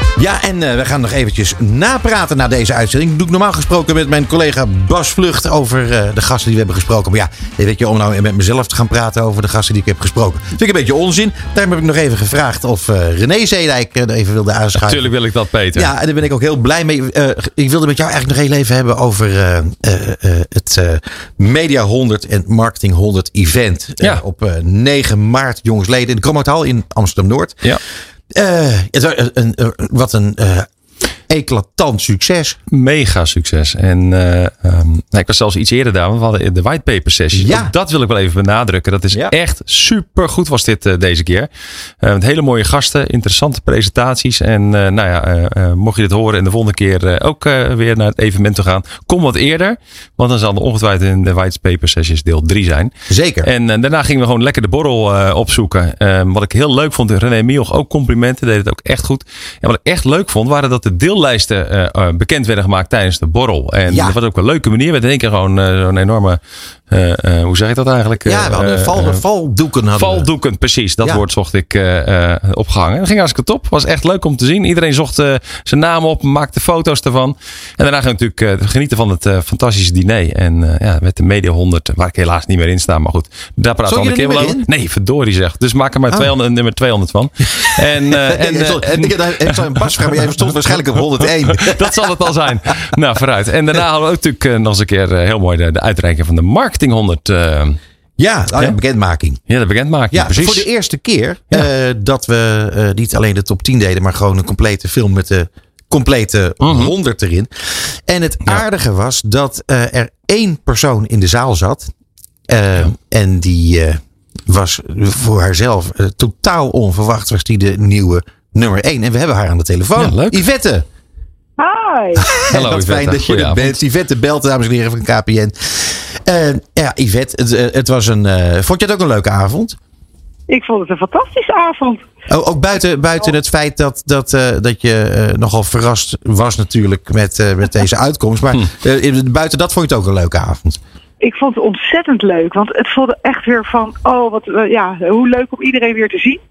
Ja, en uh, we gaan nog eventjes napraten na deze uitzending. doe ik normaal gesproken met mijn collega Bas Vlucht over uh, de gasten die we hebben gesproken. Maar ja, weet je, om nou met mezelf te gaan praten over de gasten die ik heb gesproken. Vind ik een beetje onzin. Daarom heb ik nog even gevraagd of uh, René Zeedijk er even wilde aanschuiven. Natuurlijk wil ik dat, Peter. Ja, en daar ben ik ook heel blij mee. ik wilde met jou eigenlijk nog heel even hebben over het Media 100 en Marketing 100 event. Ja. op 9 maart, jongensleden, in de Kromothal in Amsterdam Noord. Ja. Uh, een, wat een uh, eclatant succes. Mega succes. En uh, um, ik was zelfs iets eerder daar, want we hadden de whitepaper sessie. Ja. Ook dat wil ik wel even benadrukken. Dat is Ja. echt super goed was dit uh, deze keer. Uh, met hele mooie gasten, interessante presentaties. En nou ja, mocht je dit horen en de volgende keer ook weer naar het evenement te gaan, kom wat eerder. Want dan zal er ongetwijfeld in de whitepaper sessies deel 3 zijn. Zeker. En daarna gingen we gewoon lekker de borrel opzoeken. Uh, wat ik heel leuk vond, René Mioch ook complimenten, deed het ook echt goed. En wat ik echt leuk vond, waren dat de deellijsten uh, bekend werden gemaakt tijdens de borrel. En Ja. dat was ook een leuke manier. Met in één keer gewoon uh, zo'n enorme, uh, hoe zeg ik dat eigenlijk? ja, we hadden val, valdoeken. Hadden we. Valdoeken, precies. Dat Ja. woord zocht ik opgehangen. En dat ging hartstikke top. Was echt leuk om te zien. Iedereen zocht zijn naam op, maakte foto's ervan. En daarna ging natuurlijk genieten van het fantastische diner. En ja, met de Media 100, waar ik helaas niet meer in sta. Maar goed, daar we Zat een je keer er wel over. Nee, verdorie zeg. Dus maak er maar Oh. 200, nummer 200 van. En, en, En, en, en, ik zal een pas vragen, maar jij stond waarschijnlijk op 101. dat zal het al zijn. Nou, vooruit. En daarna hadden we ook natuurlijk uh, nog eens een keer uh, heel mooi de, de uitreiking van de Marketing 100. Uh, Ja, oh ja, Ja. bekendmaking. ja, de bekendmaking. Ja, precies. voor de eerste keer Ja. eh, dat we eh, niet alleen de top 10 deden, maar gewoon een complete film met de complete Mhm. 100 erin. En het Ja. aardige was dat eh, er één persoon in de zaal zat. eh, Ja. En die eh, was voor haarzelf eh, totaal onverwacht, was die de nieuwe nummer 1. En we hebben haar aan de telefoon. Yvette. Hi. Hallo, Wat fijn dat je er bent. Yvette belt, dames en heren van KPN. Eh, ja, Yvette, het, eh, het was een. eh, vond je het ook een leuke avond? Ik vond het een fantastische avond. Oh, ook buiten, buiten het feit dat, dat, eh, dat je nogal verrast was natuurlijk met, eh, met deze uitkomst. Maar eh, buiten dat vond je het ook een leuke avond. Ik vond het ontzettend leuk, want het voelde echt weer van, oh, wat, ja, hoe leuk om iedereen weer te zien.